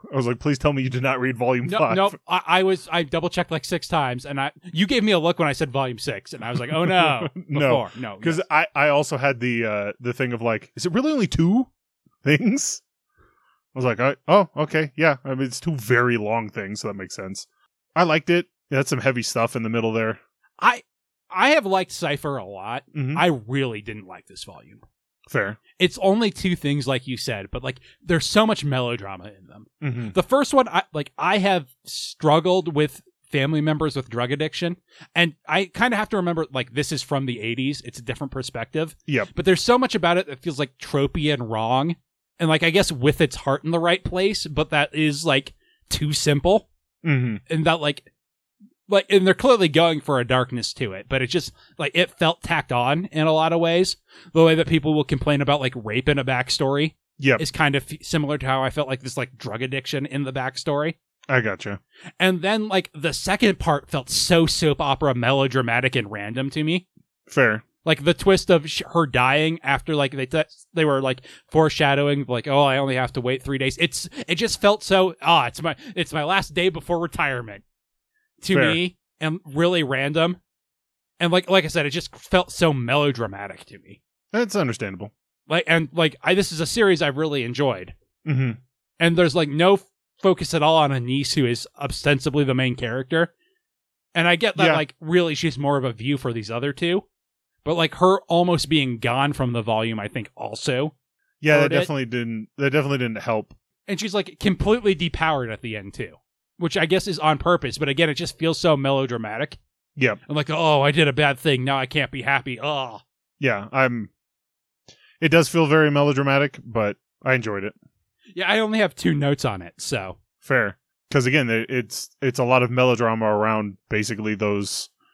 I was like, please tell me you did not read volume No, five. no, I, I was I double checked like six times, and I you gave me a look when I said Volume Six, and I was like, oh no, No. before. no, because I I also had the uh the thing of like, is it really only two things? I was like, I, oh okay, yeah. I mean, it's two very long things, so that makes sense. I liked it. It had some heavy stuff in the middle there. I I have liked Cypher a lot. Mhm. I really didn't like this volume. Fair. It's only two things, like you said, but like there's so much melodrama in them. Mm-hmm. The first one, I like, I have struggled with family members with drug addiction, and I kind of have to remember like this is from the 80s. It's a different perspective. Yep. But there's so much about it that feels like tropey and wrong, and like I guess with its heart in the right place, but that is like too simple Mm-hmm. and that like like and they're clearly going for a darkness to it but it just like it felt tacked on in a lot of ways the way that people will complain about like rape in a backstory Yep. is kind of f- similar to how i felt like this like drug addiction in the backstory I gotcha. and then like the second part felt so soap opera melodramatic and random to me Fair. like the twist of sh- her dying after like they t- they were like foreshadowing like oh i only have to wait three days it's it just felt so ah it's my it's my last day before retirement to Fair. me and really random and like like i said it just felt so melodramatic to me That's understandable. like and like i this is a series i've really enjoyed Mm-hmm. and there's like no focus at all on Anise, who is ostensibly the main character. And I get that, Yeah. like, really, she's more of a view for these other two. But, like, her almost being gone from the volume, I think, also. Yeah, that Heard it. definitely didn't. That definitely didn't help. And she's, like, completely depowered at the end, too, which I guess is on purpose. But again, it just feels so melodramatic. Yep. And, like, oh, I did a bad thing. Now I can't be happy. Oh. Yeah, I'm. It does feel very melodramatic, but I enjoyed it. Yeah, I only have two notes on it. So, Fair, because again, it- it's it's a lot of melodrama around basically those